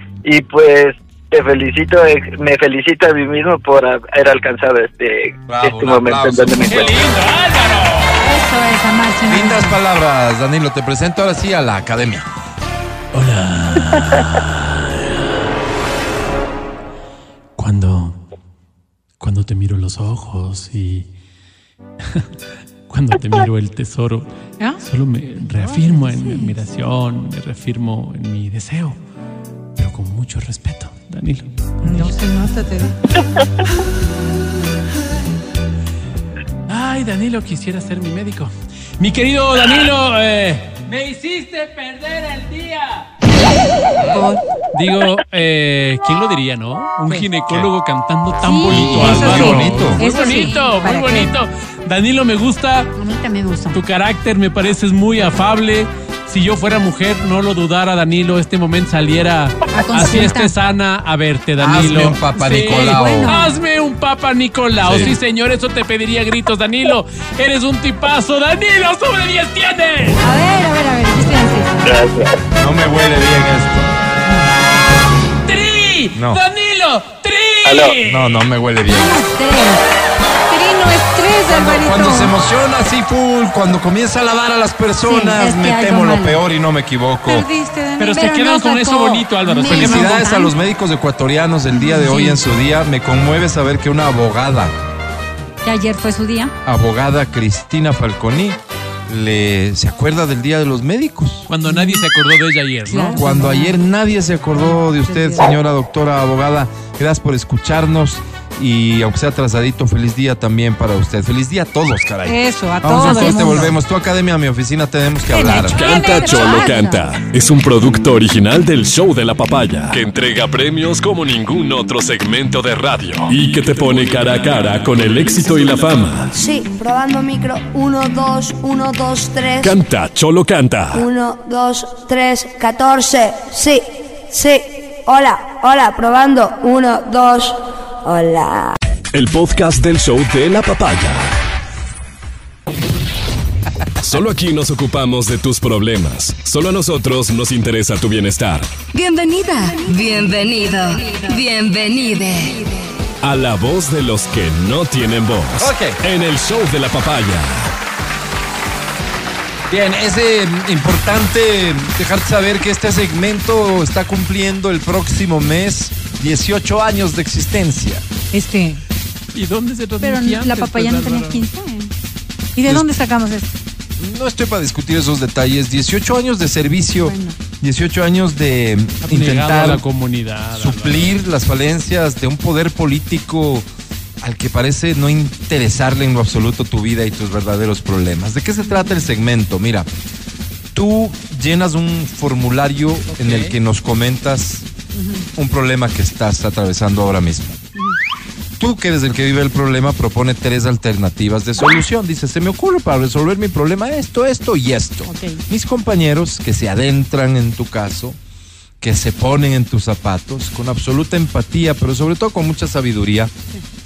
y pues te felicito, eh, me felicito a mí mismo por haber alcanzado este, este momento en donde me encuentro. Lindas palabras, Danilo. Te presento ahora sí a la academia. Cuando. Cuando te miro los ojos y. cuando te miro el tesoro, solo me reafirmo en mi admiración, me reafirmo en mi deseo, pero con mucho respeto, Danilo. No se nota, te Ay, Danilo, quisiera ser mi médico. Mi querido Danilo, eh, Me hiciste perder el día. digo, eh, ¿quién lo diría, no? Un ginecólogo cantando tan bonito, eso Álvaro. sí, Muy eso sí, bonito, muy ¿para qué? bonito. Danilo, me gusta. A mí también me gusta. Tu carácter me pareces muy afable. Si yo fuera mujer, no lo dudara, Danilo. Este momento saliera consulta. así esté sana a verte, Danilo. Hazme un Papa Nicolau. Bueno. Hazme un Papa Nicolau. Sí. Sí. señor, eso te pediría a gritos, Danilo. Eres un tipazo, Danilo. Sobre 10 tienes. A ver, a ver, a ver. ¿qué estoy haciendo? No me huele bien esto. ¡Tri! No. ¡Danilo! Aló. No, no me huele bien. Trino estrés, Alvarito. Cuando se emociona así full, cuando comienza a lavar a las personas, es que me algo temo lo malo. peor y no me equivoco. Perdiste, Dani. Pero se quedan con eso bonito, Álvaro, se quedan Felicidades a los médicos ecuatorianos el día de hoy en su día. Me conmueve saber que una abogada, Que ayer fue su día. abogada Cristina Falconi, le, se acuerda del Día de los Médicos. Cuando nadie se acordó de ella ayer, ¿no? Cuando ayer nadie se acordó de usted, señora doctora abogada, gracias por escucharnos y aunque sea atrasadito, feliz día también para usted. Feliz día a todos, caray. Eso, Vamos, a Eh, todos. nosotros te volvemos. Tu academia, mi oficina, tenemos que hablar. Canta Cholo Canta es un producto original del Show de la Papaya que entrega premios como ningún otro segmento de radio y que te pone cara a cara con el éxito y la fama. Sí, probando micro. 1, 2, 1, 2, 3. Canta Cholo Canta. 1, 2, 3, 14. Sí, sí. Hola, hola, probando. 1, 2, hola. El podcast del Show de la Papaya. Solo aquí nos ocupamos de tus problemas. Solo a nosotros nos interesa tu bienestar. Bienvenida, bienvenido, bienvenide. A la voz de los que no tienen voz. En el Show de la Papaya. Bien, es eh, importante dejarte saber que este segmento está cumpliendo el próximo mes 18 años de existencia. Este. ¿Y dónde se Pero transmitía la antes, papaya no pues, tenía Álvaro? 15. ¿Y de Es- dónde sacamos esto? No estoy para discutir esos detalles. 18 años de servicio, 18 años de mm, Negado a intentar la comunidad. suplir las falencias de un poder político al que parece no interesarle en lo absoluto tu vida y tus verdaderos problemas. ¿De qué se trata el segmento? Mira, tú llenas un formulario en el que nos comentas un problema que estás atravesando ahora mismo. Tú, que eres el que vive el problema, propone tres alternativas de solución. Dice, se me ocurre para resolver mi problema esto, esto y esto. Mis compañeros que se adentran en tu caso, que se ponen en tus zapatos, con absoluta empatía, pero sobre todo con mucha sabiduría,